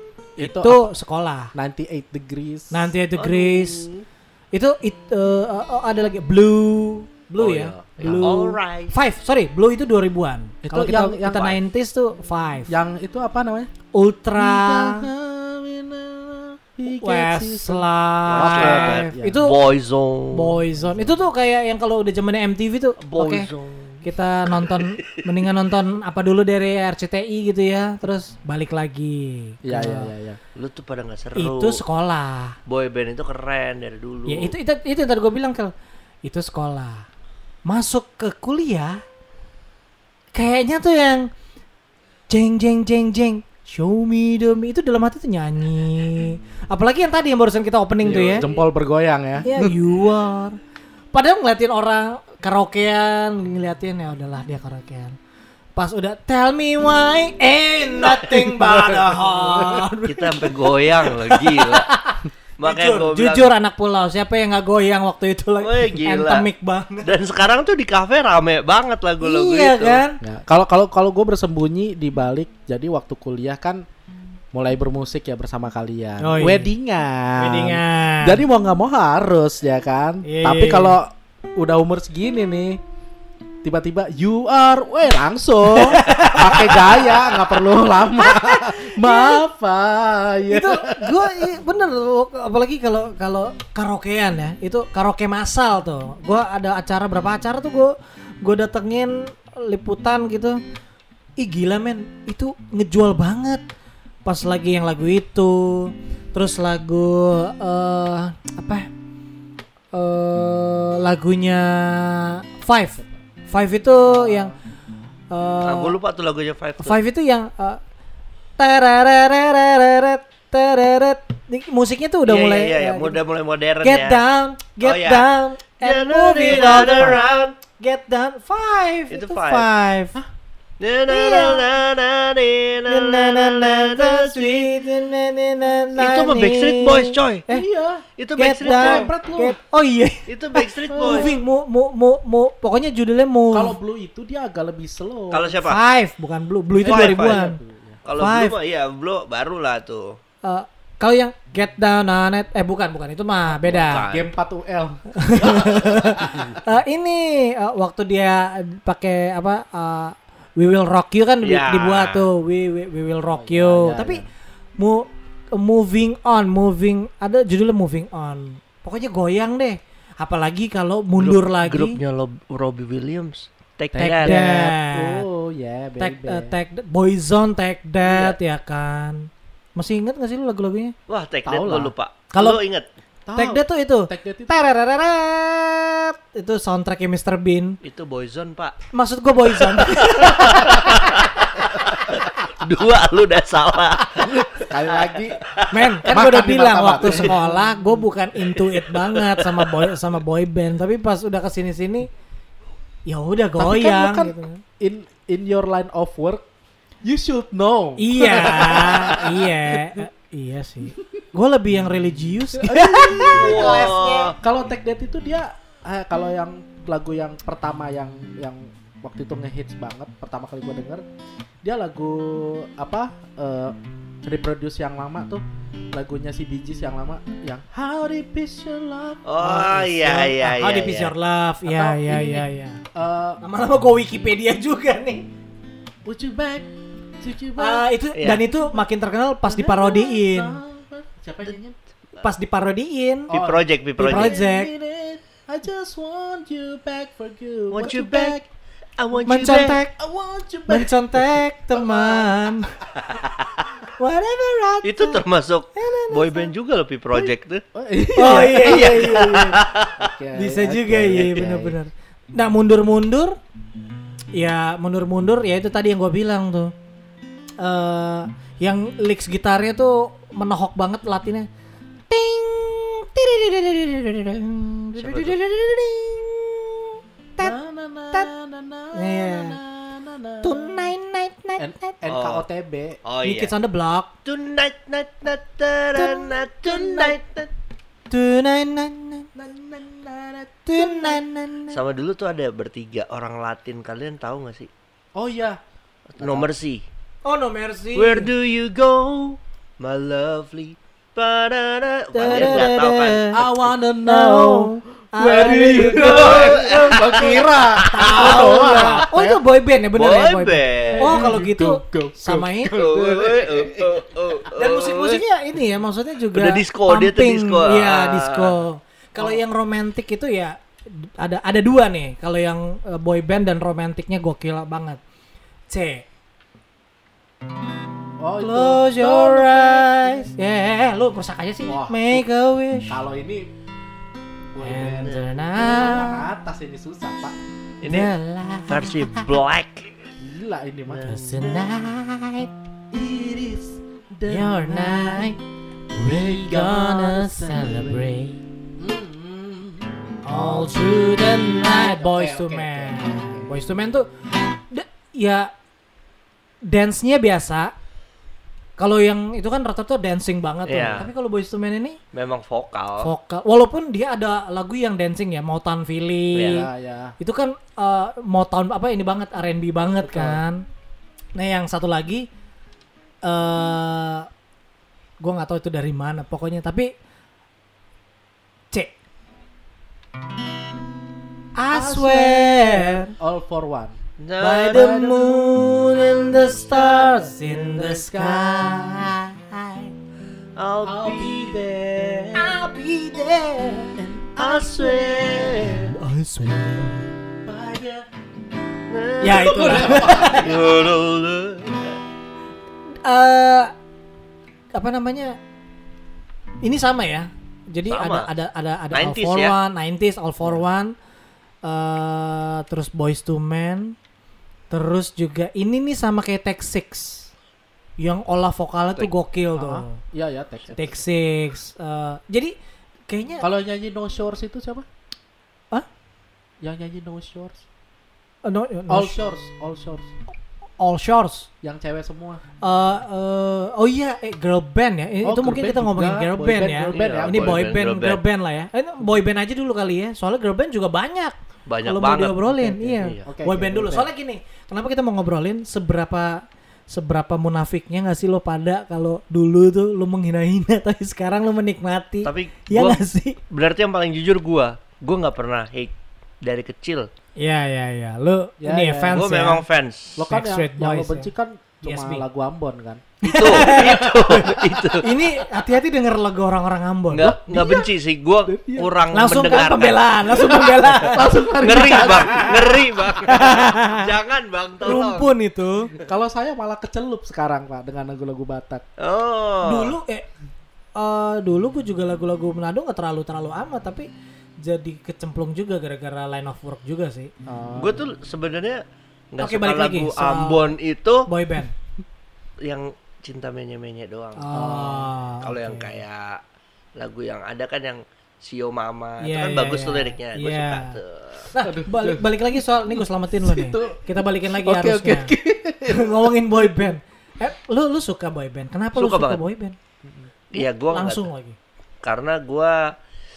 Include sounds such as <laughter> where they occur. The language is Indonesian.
Itu Itu sekolah. 98 degrees. Nanti ada Grace. Itu it- eh, eh, oh, ada lagi Blue, Oh, Blue ya. iya. Blue. Alright. Five, sorry, Blue itu 2000-an. Itu Kalau kita yang- yang kita Five. 90s tuh Five. Yang itu apa namanya? Ah. Ultra, Oke, Westlife. iya. Itu Boyzone. Boyzone. Itu tuh kayak yang kalau udah zamannya MTV tuh oke. Boyzone. Kita nonton mendingan nonton apa dulu dari RCTI gitu ya, terus balik lagi. ke- Iya, iya, iya, iya. Lu tuh pada nggak seru. Itu sekolah. Boy band itu keren dari dulu. Ya itu itu itu yang tadi gue bilang Kel. Itu sekolah. Masuk ke kuliah kayaknya tuh yang jeng jeng jeng jeng show me the me. itu dalam hati tuh nyanyi. Apalagi yang tadi yang barusan kita opening tuh ya. Jempol bergoyang ya. Ya you are. Padahal ngeliatin orang karaokean, ngeliatin ya udahlah dia karaokean. Pas udah tell me why ain't nothing but a heart. Kita sampai goyang lagi <laughs> gila. <laughs> Makanya jujur, gua bilang, jujur anak pulau siapa yang nggak goyang waktu itu lagi Woi, gila. anthemic banget Dan sekarang tuh di kafe rame banget lagu-lagu iya itu. kan Ya, kalau kalau kalau gue bersembunyi di balik jadi waktu kuliah kan mulai bermusik ya bersama kalian. Oh, iya. Weddingan. Weddingan. Jadi mau nggak mau harus ya kan. Iya, Tapi iya, kalau udah umur segini nih tiba-tiba you are weh <laughs> langsung pakai gaya nggak perlu lama maaf ya itu gue bener apalagi kalau kalau karaokean ya itu karaoke massal tuh gue ada acara berapa acara tuh gue gue datengin eh, liputan gitu ih gila men itu ngejual banget pas lagi yang lagu itu terus lagu eh apa eh lagunya Five Five itu yang eh, Aku lupa tuh lagunya Five. tuh. Five itu yang uh, tererererereret, tereret. Ini musiknya tuh udah Iya, mulai Iya, iya, ya, udah mulai modern get ya. down, get Oh, iya. down, and And move it all around. around. Get down, five. Itu Itu, Five. five. Na na na Iya. na na na Na, na, na, na, na the sweet, na, na, na, na, Itu mah na. Backstreet Boys, coy. Eh, Iya. Itu get Backstreet down, Boys. lu. get- oh iya. Itu Backstreet Boys. Moving, mu, mu, mu, mu. Pokoknya judulnya move. Kalau blue itu dia agak lebih slow. Kalau siapa? five, bukan blue. Blue itu Five, 2000-an. Kalau Five. Blue mah iya, Blue baru lah tuh. Eh, kalau yang get down on it, eh bukan, bukan itu mah Bukan. beda. game 4 UL. Eh, ini eh, waktu dia pakai apa eh, We Will Rock You kan di- Ya. dibuat tuh We We, We Will Rock You. ya, Tapi mu- moving on, moving ada judulnya moving on. Pokoknya goyang deh. Apalagi kalau mundur lagi. Grupnya Lob- Robbie Williams. Take, Take that. that. Oh ya, yeah, Take, baby. Nah. eh, take that. Boyzone Take That ya kan. Masih inget gak sih lu lagu-lagunya? Wah, Take Tau That gue lah. lupa. Kalau- Lu inget? Tahu. Take That tuh itu. Take that itu. Tararararat. Itu soundtracknya Mr. Bean. Itu Boyzone, Pak. <laughs> Maksud gua Boyzone. Dua lu udah <laughs> salah. Sekali lagi. Men, kan Makan gue udah di bilang martabak. waktu sekolah gue bukan into it banget sama boy sama boy band, tapi pas udah kesini sini, ya udah Tapi kan lu goyang. kan gitu. in in your line of work you should know. Iya, iya, eh, iya sih. Gue lebih yang religius. gitu. Wah. Kalau Take That itu dia eh, kalau yang lagu yang pertama yang yang waktu itu ngehits banget pertama kali gue denger dia lagu apa eh, reproduce yang lama tuh lagunya si Bee Gees yang lama yang How Deep Is Your Love Oh iya iya iya. How iya. deep is your love? Ya Atau ya ini ya nih. ya. Eh, Lama-lama gue Wikipedia juga nih. Put You Back Put You Ah, Back itu Iya. dan itu makin terkenal pas diparodiin, siapa yang nyanyi pas diparodiin. Di Oh. project, di project. Project. I just want you back for good. Want you back. I want you back. Mencontek, I want you <laughs> back. mencontek teman. Whatever I Itu do. termasuk Eh, nah, boyband juga loh, Pi Project tuh. Oh, Oh iya iya iya. iya. Oke, Bisa oke, juga iya oke. benar-benar. Nah, mundur-mundur ya mundur-mundur ya itu tadi yang gue bilang tuh. eh yang licks gitarnya tuh menohok banget latinnya. Ting Siapa Na, na, na, Tet. na, na, Iya. na, na, na, na. Tonight night night N- night. NKOTB. Oh Ini iya. Kids on the Block. Tonight, night, night, tarana, tonight, night. Tonight night night night. Tonight night night. Sama dulu tuh ada bertiga orang Latin kalian tahu nggak sih? Oh iya. Nomor C. Oh no mercy. Where do you go, my lovely? Parana. Kalian nggak tahu kan? I wanna know know where where do you you go. <laughs> Gua kira tahu doang. Oh itu boy band ya bener ya boy band. Boyband. Oh kalau gitu Go, go, go, sama ini. Oh, oh, oh, oh, oh, oh. Dan musik-musiknya ini ya maksudnya juga Udah disco, dia tuh pumping. disco. Iya, Ah. disco. Kalau yang romantik itu ya ada ada dua nih. Kalau yang eh, boy band dan romantiknya gokil banget. C. Oh itu. Close your eyes. Yeah, lu rusak aja sih. Wah. Make a wish. Kalau ini And Wih, then nah. I- atas ini susah, Pak. Ini versi black. Gila ini mah. Cause tonight It is the your night we gonna celebrate Mm-mm. all through the night Oke, boys oke, to oke, men oke, oke. boys to men tuh da- ya dance-nya biasa kalau yang itu kan rata-rata dancing banget tuh. Iya. tapi kalau boys to men ini Memang vokal. Oh. vokal walaupun dia ada lagu yang dancing ya Motown Philly Ya, ya. itu kan eh, Motown apa ini banget R&B banget kan nah yang satu lagi eh gue nggak tahu itu dari mana pokoknya tapi C I swear All for one. by the moon and the stars in the sky I'll be there. I'll be there I swear <laughs> I swear By the na ya itu Eh, apa namanya ini sama ya jadi Sama. ada ada ada ada all 90s for ya. one 90s all for one eh terus boys to men terus juga ini nih sama kayak Tech Six yang olah vokalnya tuh Tech- gokil tuh Ah, Iya ya, teks. Tech Six eh, jadi kayaknya Kalau nyanyi No Shores itu siapa? Hah? Yang nyanyi No Shores. eh, no- no- All Shores, All Shores. all shores Yang cewek semua. Eh, eh, oh iya, eh, girl band ya. Eh, Oh, itu girl mungkin band kita ngomongin juga. girl Boy band band, ya. girl band Iya, ya. Ini boy boy band, band, girl girl band lah ya. Eh, boy band aja dulu kali ya. Soalnya girl band juga banyak. Banyak Kalau mau banget. diobrolin, Oke, oke, iya. iya. Oke, boy oke, band boy dulu. band. Soalnya gini, kenapa kita mau ngobrolin seberapa seberapa munafiknya nggak sih lo pada kalau dulu tuh lo menghina-hina <laughs> tapi sekarang lo menikmati. Tapi ya gua- nggak sih? Berarti yang paling jujur gua, gua nggak pernah hate dari kecil. Ya ya ya. Lo Ya, ini ya. ya, fans Gua ya. memang fans. Lo kan yang, Backstreet yang lo Boys, ya. benci kan cuma ESB. lagu Ambon <laughs> kan. itu, <laughs> itu, itu. Ini hati-hati denger lagu orang-orang Ambon. Nggak, nggak benci sih. Gua kurang Iya. Langsung kan mendengarkan. pembelaan, Iya. langsung <laughs> pembelaan. Langsung lari. Ngeri bang, ngeri <laughs> bang. Jangan bang, tolong. Rumpun itu. Kalau saya malah kecelup sekarang Pak dengan lagu-lagu Batak. Oh. dulu eh eh, dulu gue juga lagu-lagu Manado nggak terlalu terlalu amat tapi jadi kecemplung juga gara-gara line of work juga sih Eh, Gue tuh sebenarnya nggak Oke, suka balik lagi, lagu soal- Ambon itu boy band yang cinta menye-menye doang. oh, Kalau yang oke. kayak lagu yang ada kan yang Sio Mama itu Iya, kan iya, bagus tuh iya. liriknya, gue Iya. suka tuh. nah, balik balik lagi soal nih gue selamatin lo nih Situ. kita balikin lagi Oke, harusnya <laughs> ngomongin boy band eh lu lu suka boy band kenapa lu Suka banget. suka boy band Iya gua nggak- langsung lagi karena gua